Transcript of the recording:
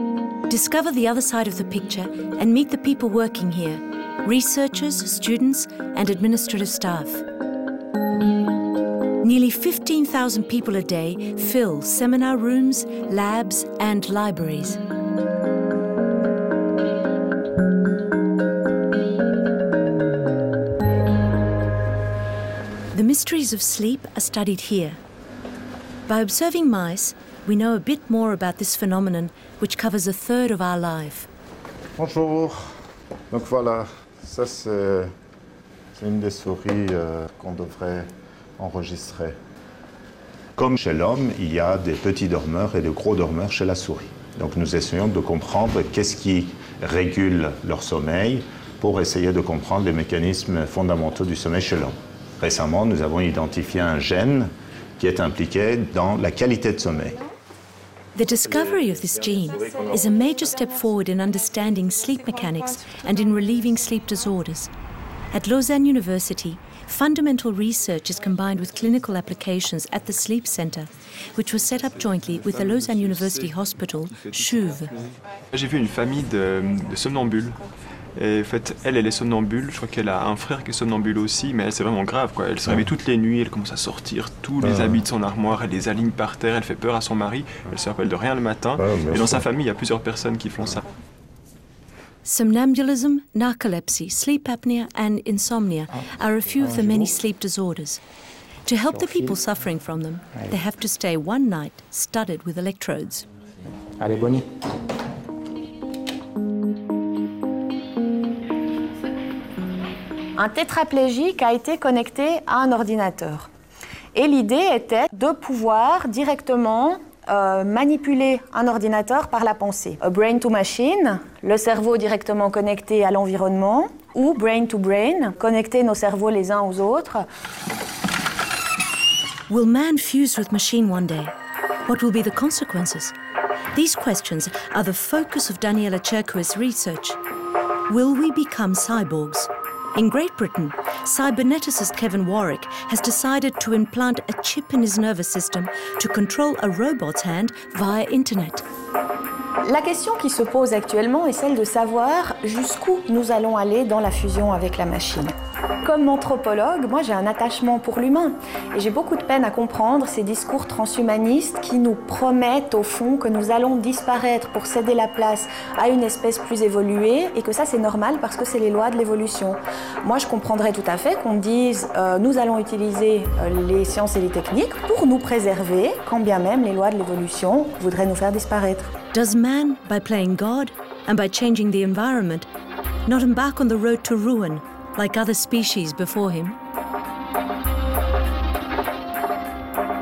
Discover the other side of the picture and meet the people working here researchers, students, and administrative staff. Nearly 15,000 people a day fill seminar rooms, labs, and libraries. The mysteries of sleep are studied here. By observing mice, we know a bit more about this phenomenon, which covers a third of our life. Bonjour. Donc voilà, ça c'est une des souris euh, qu'on devrait enregistrer. Comme chez l'homme, il y a des petits dormeurs et de gros dormeurs chez la souris. Donc nous essayons de comprendre qu'est-ce qui régule leur sommeil pour essayer de comprendre les mécanismes fondamentaux du sommeil chez l'homme. Récemment, nous avons identifié un gène qui est impliqué dans la qualité de sommeil. The discovery of this gene is a major step forward in understanding sleep mechanics and in relieving sleep disorders. At Lausanne University, fundamental research is combined with clinical applications at the Sleep Center, which was set up jointly with the Lausanne University Hospital, CHUV. J'ai vu une famille de, de somnambules. Et en fait, elle, elle est somnambule. Je crois qu'elle a un frère qui est somnambule aussi, mais elle, c'est vraiment grave. Quoi. Elle se réveille toutes les nuits, elle commence à sortir tous les habits de son armoire, elle les aligne par terre, elle fait peur à son mari, elle se rappelle de rien le matin. Et dans sa famille, il y a plusieurs personnes qui font ça. Somnambulism, narcolepsy, sleep apnea, and insomnia are a few of the many sleep disorders. To help the people suffering from them, they have to stay one night studded with electrodes. Un tétraplégique a été connecté à un ordinateur. Et l'idée était de pouvoir directement euh, manipuler un ordinateur par la pensée. A brain to machine, le cerveau directement connecté à l'environnement, ou brain to brain, connecter nos cerveaux les uns aux autres. Will man fuse with machine one day? What will be the consequences? These questions are the focus of Daniela Cherkua's research. Will we become cyborgs? In Great Britain, cyberneticist Kevin Warwick has decided to implant a chip in his nervous system to control a robot's hand via internet. La question qui se pose actuellement est celle de savoir jusqu'où nous allons aller dans la fusion avec la machine. Comme anthropologue, moi j'ai un attachement pour l'humain et j'ai beaucoup de peine à comprendre ces discours transhumanistes qui nous promettent au fond que nous allons disparaître pour céder la place à une espèce plus évoluée et que ça c'est normal parce que c'est les lois de l'évolution. Moi je comprendrais tout à fait qu'on dise euh, nous allons utiliser euh, les sciences et les techniques pour nous préserver quand bien même les lois de l'évolution voudraient nous faire disparaître. Does man, by playing God and by changing the environment, not embark on the road to ruin? Like other species before him?